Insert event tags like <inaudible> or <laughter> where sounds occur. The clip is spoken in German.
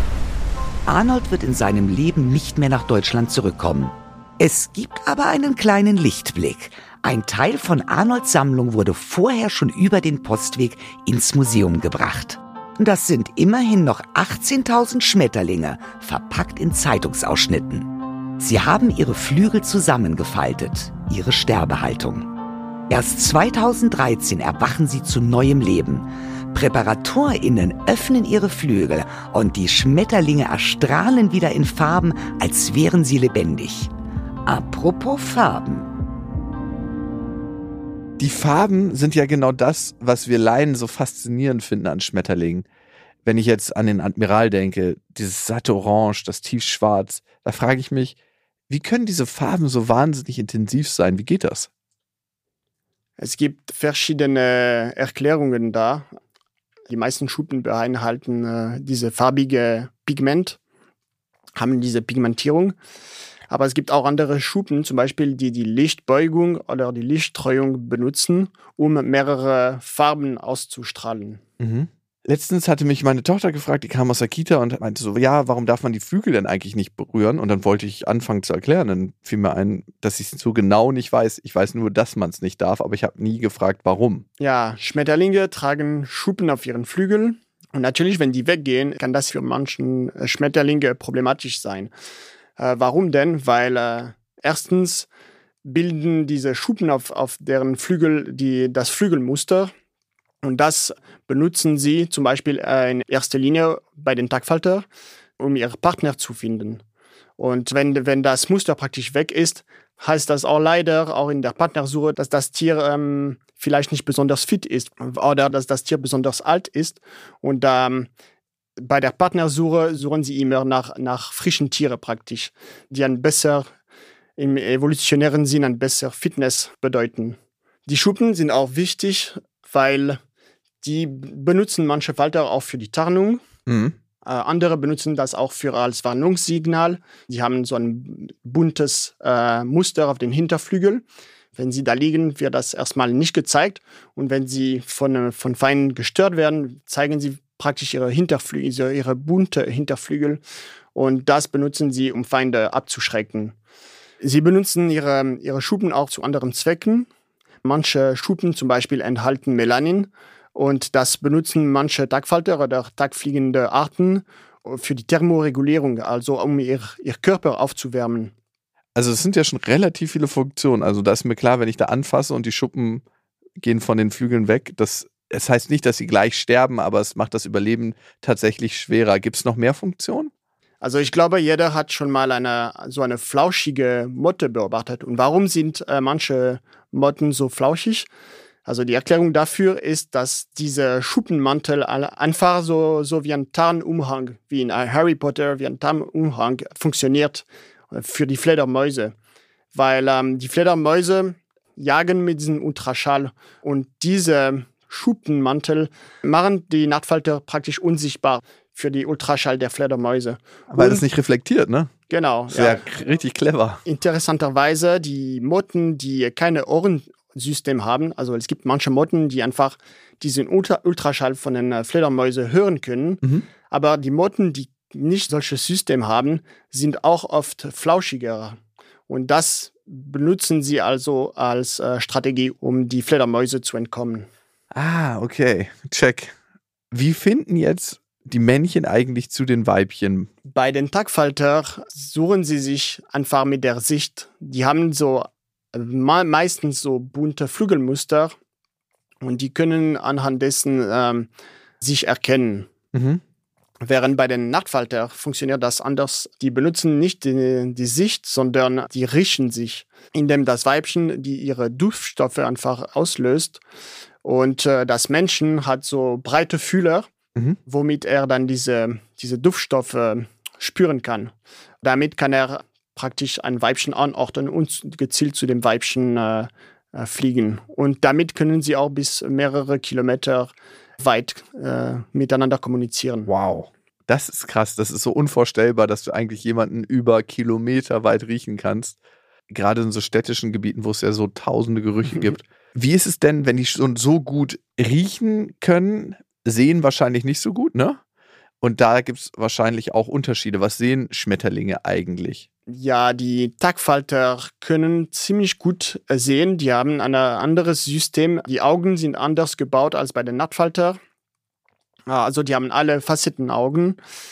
Arnold wird in seinem Leben nicht mehr nach Deutschland zurückkommen. Es gibt aber einen kleinen Lichtblick. Ein Teil von Arnolds Sammlung wurde vorher schon über den Postweg ins Museum gebracht. Das sind immerhin noch 18.000 Schmetterlinge, verpackt in Zeitungsausschnitten. Sie haben ihre Flügel zusammengefaltet, ihre Sterbehaltung. Erst 2013 erwachen sie zu neuem Leben. PräparatorInnen öffnen ihre Flügel und die Schmetterlinge erstrahlen wieder in Farben, als wären sie lebendig. Apropos Farben. Die Farben sind ja genau das, was wir Laien so faszinierend finden an Schmetterlingen. Wenn ich jetzt an den Admiral denke, dieses satte Orange, das Tiefschwarz, da frage ich mich, wie können diese Farben so wahnsinnig intensiv sein? Wie geht das? Es gibt verschiedene Erklärungen da. Die meisten Schuppen beinhalten äh, diese farbige Pigment, haben diese Pigmentierung. Aber es gibt auch andere Schuppen, zum Beispiel, die die Lichtbeugung oder die Lichtstreuung benutzen, um mehrere Farben auszustrahlen. Mhm. Letztens hatte mich meine Tochter gefragt, die kam aus der Kita und meinte so, ja, warum darf man die Flügel denn eigentlich nicht berühren? Und dann wollte ich anfangen zu erklären. Dann fiel mir ein, dass ich es so genau nicht weiß. Ich weiß nur, dass man es nicht darf, aber ich habe nie gefragt, warum. Ja, Schmetterlinge tragen Schuppen auf ihren Flügeln. Und natürlich, wenn die weggehen, kann das für manchen äh, Schmetterlinge problematisch sein. Äh, warum denn? Weil äh, erstens bilden diese Schuppen auf, auf deren Flügel die, das Flügelmuster und das benutzen sie zum Beispiel äh, in erster Linie bei den Tagfalter, um ihren Partner zu finden. Und wenn, wenn das Muster praktisch weg ist, heißt das auch leider, auch in der Partnersuche, dass das Tier ähm, vielleicht nicht besonders fit ist oder dass das Tier besonders alt ist. Und ähm, bei der Partnersuche suchen sie immer nach, nach frischen Tieren praktisch, die ein besser, im evolutionären Sinn ein besser Fitness bedeuten. Die Schuppen sind auch wichtig, weil die benutzen manche Falter auch für die Tarnung. Mhm. Äh, andere benutzen das auch für als Warnungssignal. Die haben so ein buntes äh, Muster auf den Hinterflügel. Wenn sie da liegen, wird das erstmal nicht gezeigt. Und wenn sie von, von Feinden gestört werden, zeigen sie praktisch ihre Hinterflügel, ihre bunte Hinterflügel. Und das benutzen sie, um Feinde abzuschrecken. Sie benutzen ihre, ihre Schuppen auch zu anderen Zwecken. Manche Schuppen zum Beispiel enthalten Melanin und das benutzen manche Tagfalter oder tagfliegende Arten für die Thermoregulierung, also um ihr, ihr Körper aufzuwärmen. Also es sind ja schon relativ viele Funktionen. Also da ist mir klar, wenn ich da anfasse und die Schuppen gehen von den Flügeln weg, das, das heißt nicht, dass sie gleich sterben, aber es macht das Überleben tatsächlich schwerer. Gibt es noch mehr Funktionen? Also ich glaube, jeder hat schon mal eine so eine flauschige Motte beobachtet. Und warum sind äh, manche Motten so flauschig? Also die Erklärung dafür ist, dass dieser Schuppenmantel einfach so, so wie ein Tarnumhang, wie in Harry Potter, wie ein Tarnumhang funktioniert äh, für die Fledermäuse. Weil ähm, die Fledermäuse jagen mit diesem Ultraschall und diese Schuppenmantel machen die Nachtfalter praktisch unsichtbar für die Ultraschall der Fledermäuse. Weil das nicht reflektiert, ne? Genau. Wäre ja. richtig clever. Interessanterweise, die Motten, die keine Ohrensystem haben, also es gibt manche Motten, die einfach diesen Ultra Ultraschall von den äh, Fledermäuse hören können, mhm. aber die Motten, die nicht solches System haben, sind auch oft flauschiger. Und das benutzen sie also als äh, Strategie, um die Fledermäuse zu entkommen. Ah, okay. Check. Wie finden jetzt die Männchen eigentlich zu den Weibchen? Bei den Tagfalter suchen sie sich einfach mit der Sicht. Die haben so meistens so bunte Flügelmuster und die können anhand dessen ähm, sich erkennen. Mhm. Während bei den Nachtfalter funktioniert das anders. Die benutzen nicht die, die, Sicht, sondern die riechen sich, indem das Weibchen die ihre Duftstoffe einfach auslöst. Und äh, das Männchen hat so breite Fühler, mhm. womit er dann diese, diese Duftstoffe spüren kann. Damit kann er praktisch ein Weibchen anordnen und gezielt zu dem Weibchen äh, äh, fliegen. Und damit können sie auch bis mehrere Kilometer weit äh, miteinander kommunizieren. Wow. Das ist krass. Das ist so unvorstellbar, dass du eigentlich jemanden über Kilometer weit riechen kannst. Gerade in so städtischen Gebieten, wo es ja so tausende Gerüche <laughs> gibt. Wie ist es denn, wenn die schon so gut riechen können? Sehen wahrscheinlich nicht so gut, ne? Und da gibt es wahrscheinlich auch Unterschiede. Was sehen Schmetterlinge eigentlich? Ja, die Tagfalter können ziemlich gut äh, sehen. Die haben ein anderes System. Die Augen sind anders gebaut als bei den Nachtfalter. Ah, also die haben alle Facettenaugen,